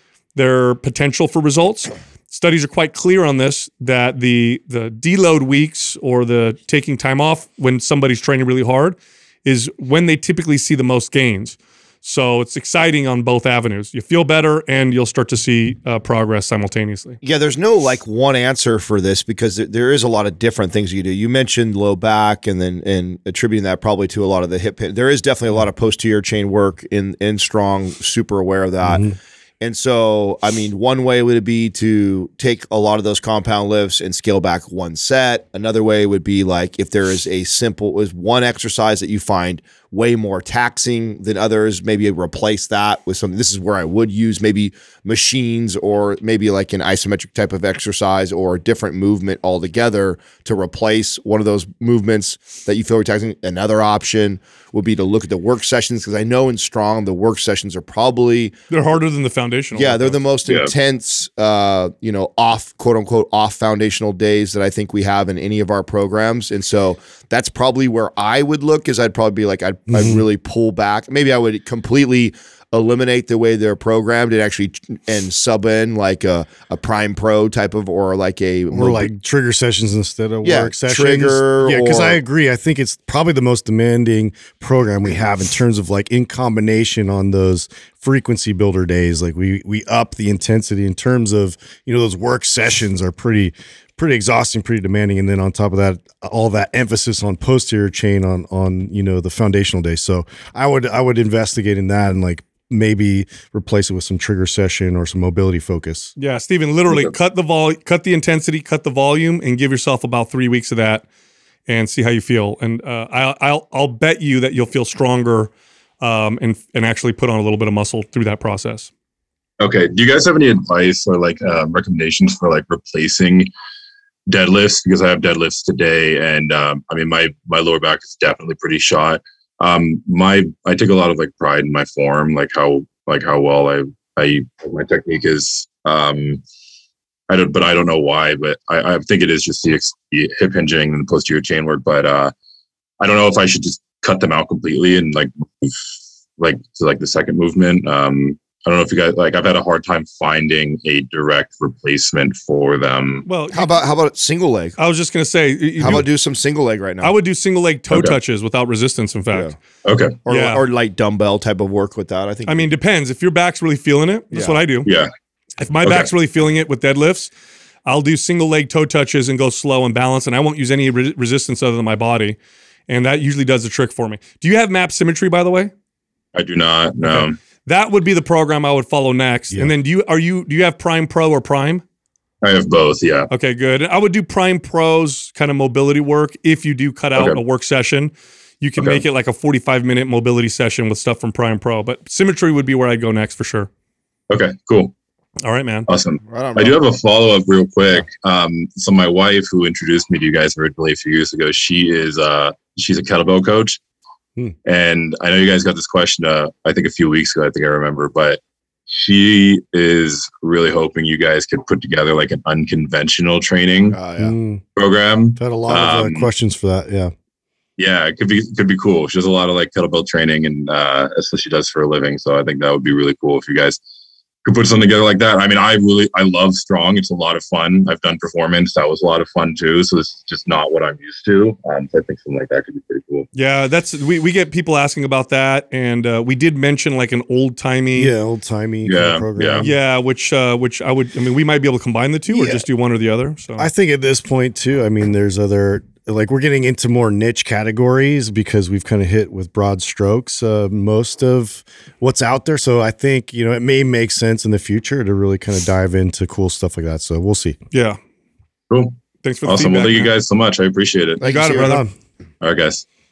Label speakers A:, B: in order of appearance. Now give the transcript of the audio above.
A: their potential for results. Studies are quite clear on this that the the deload weeks or the taking time off when somebody's training really hard is when they typically see the most gains. So it's exciting on both avenues. You feel better and you'll start to see uh, progress simultaneously.
B: Yeah, there's no like one answer for this because there- there is a lot of different things you do. You mentioned low back and then and attributing that probably to a lot of the hip pain. There is definitely a lot of posterior chain work in in strong, super aware of that. And so, I mean, one way would be to take a lot of those compound lifts and scale back one set. Another way would be like if there is a simple is one exercise that you find way more taxing than others, maybe replace that with something. This is where I would use maybe machines or maybe like an isometric type of exercise or a different movement altogether to replace one of those movements that you feel are taxing. Another option would be to look at the work sessions because I know in strong the work sessions are probably
A: They're harder than the foundational.
B: yeah, they're the most
C: Yeah.
B: intense, uh, you know, off quote unquote off foundational days that I think we have in any of our programs, and so that's probably where I would look. Is I'd probably be like I'd, I'd really pull back. Maybe I would completely eliminate the way they're programmed and actually and sub in like a, a Prime Pro type of or like a
D: or like trigger sessions instead of
B: Yeah,
D: work sessions.
B: trigger
D: yeah, because I agree. I think it's probably the most demanding program we have in terms of like in combination on those frequency builder days. Like we we up the intensity in terms of you know those work sessions are pretty pretty exhausting, pretty demanding, and then on top of that, all that emphasis on posterior chain on on you know the foundational day. So I would I would investigate in that and like maybe replace it with some trigger session or some mobility focus.
A: Yeah, Stephen, literally cut the vol, cut the intensity, cut the volume, and give yourself about three weeks of that, and see how you feel. And uh, I'll, I'll I'll bet you that you'll feel stronger, um, and and actually put on a little bit of muscle through that process.
C: Okay. Do you guys have any advice or like um, recommendations for like replacing deadlifts? Because I have deadlifts today, and um, I mean my my lower back is definitely pretty shot. Um, my I take a lot of like pride in my form, like how like how well I I my technique is. Um, I don't, but I don't know why. But I, I think it is just the, the hip hinging and the posterior chain work. But uh, I don't know if I should just cut them out completely and like move, like to like the second movement. Um, I don't know if you guys like. I've had a hard time finding a direct replacement for them.
A: Well,
B: how about how about single leg?
A: I was just gonna say, you- you
B: How
A: do-
B: about do some single leg right now?
A: I would do single leg toe
C: Okay.
A: touches without resistance. In fact,
C: Okay.
B: or,
A: yeah.
B: or light dumbbell type of work with that. I think
A: I mean, depends. If your back's really feeling it, that's
B: Yeah.
A: what I do.
C: Yeah.
A: If my
C: Okay.
A: back's really feeling it with deadlifts, I'll do single leg toe touches and go slow and balance, and I won't use any re- resistance other than my body, and that usually does the trick for me. Do you have map symmetry, by the way?
C: I do not. No.
A: Okay. That would be the program I would follow next.
D: Yeah.
A: And then do you are you do you have Prime Pro or Prime?
C: I have both. Yeah.
A: Okay, good. I would do Prime Pro's kind of mobility work if you do cut out
C: Okay.
A: a work session. You can
C: Okay.
A: make it like a 45 minute mobility session with stuff from Prime Pro, but symmetry would be where I'd go next for sure.
C: Okay. Cool.
A: All right, man.
C: Awesome.
B: Right on,
C: I do have a follow up real quick. Um, so my wife, who introduced me to you guys originally a few years ago, she is uh, she's a kettlebell coach,
D: Hmm.
C: and I know you guys got this question. Uh, I think a few weeks ago. I think I remember, but she is really hoping you guys could put together like an unconventional training
B: Uh, yeah.
D: Mm,
C: program.
D: had a lot of
C: Um,
D: uh, questions for that. Yeah.
C: Yeah, it could be could be cool. She does a lot of like kettlebell training, and uh, that's what she does for a living. So I think that would be really cool if you guys could put something together like that. I mean, I really I love strong. It's a lot of fun. I've done performance. That was a lot of fun too. So this is just not what I'm used to. Um, so I think something like that could be pretty cool.
A: Yeah, that's we, we get people asking about that, and uh, we did mention like an old timey,
D: Yeah, old timey
C: Yeah,
D: program.
A: yeah, which uh, which I would, I mean, we might be able to combine the two or just do one or the other. So
D: I think at this point too, I mean, there's other like we're getting into more niche categories because we've kind of hit with broad strokes uh, most of what's out there. So I think you know it may make sense in the future to really kind of dive into cool stuff like that. So we'll see.
A: yeah,
C: Cool,
A: thanks for the
C: awesome. Well,
A: feedback,
C: thank you guys so much. I appreciate it.
A: You got it,
B: Sierra.
A: brother.
C: All right, guys.